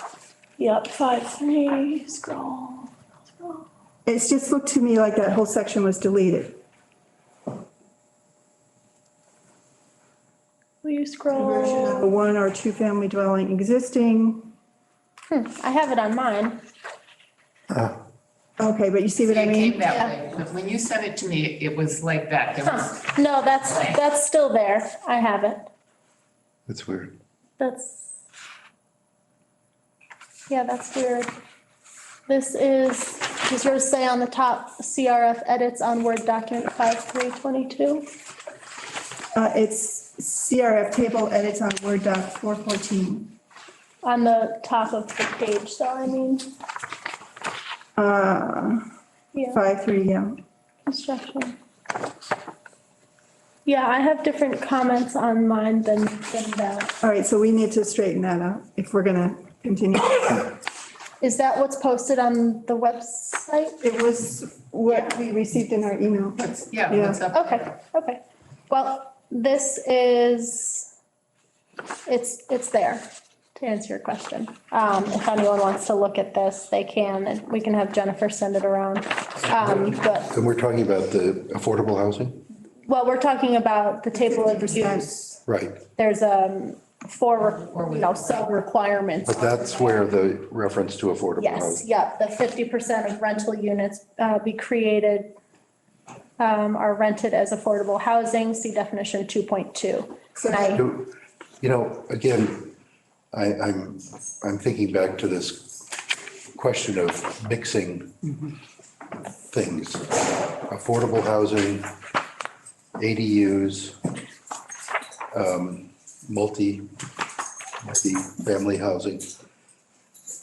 Yep, five, three, scroll, scroll. it's just looked to me like that whole section was deleted. Will you Conversion of a scroll? one or two family dwelling existing. Hmm, I have it on mine. Okay, but you see It what I came mean? that way, because when you sent it to me, it was like that. There was, Huh, No, that's, that's still there. I have it. That's weird. That's. Yeah, that's weird. This is, does yours say on the top CRF edits on Word document five three twenty-two? Uh, it's CRF table edits on Word doc four fourteen. On the top of the page, so I mean, Uh, yeah, five, three, yeah. construction. Yeah, I have different comments on mine than, than that. All right, so we need to straighten that out if we're gonna continue. Is that what's posted on the website? It was what we received in our email. what's- yeah, what's up? Okay, okay. Well, this is, it's, it's there to answer your question. Um, if anyone wants to look at this, they can, and we can have Jennifer send it around. Um, but, And we're talking about the affordable housing? well, we're talking about the table of use. Right, There's, um, four, you know, sub requirements. but that's where the reference to affordable Yes, housing. yep, the fifty percent of rental units uh, be created, um, are rented as affordable housing, see definition two point two. And I, Do- You know, again, I, I'm, I'm thinking back to this question of mixing things. Affordable housing, ADUs, um, multi, multi-family housing.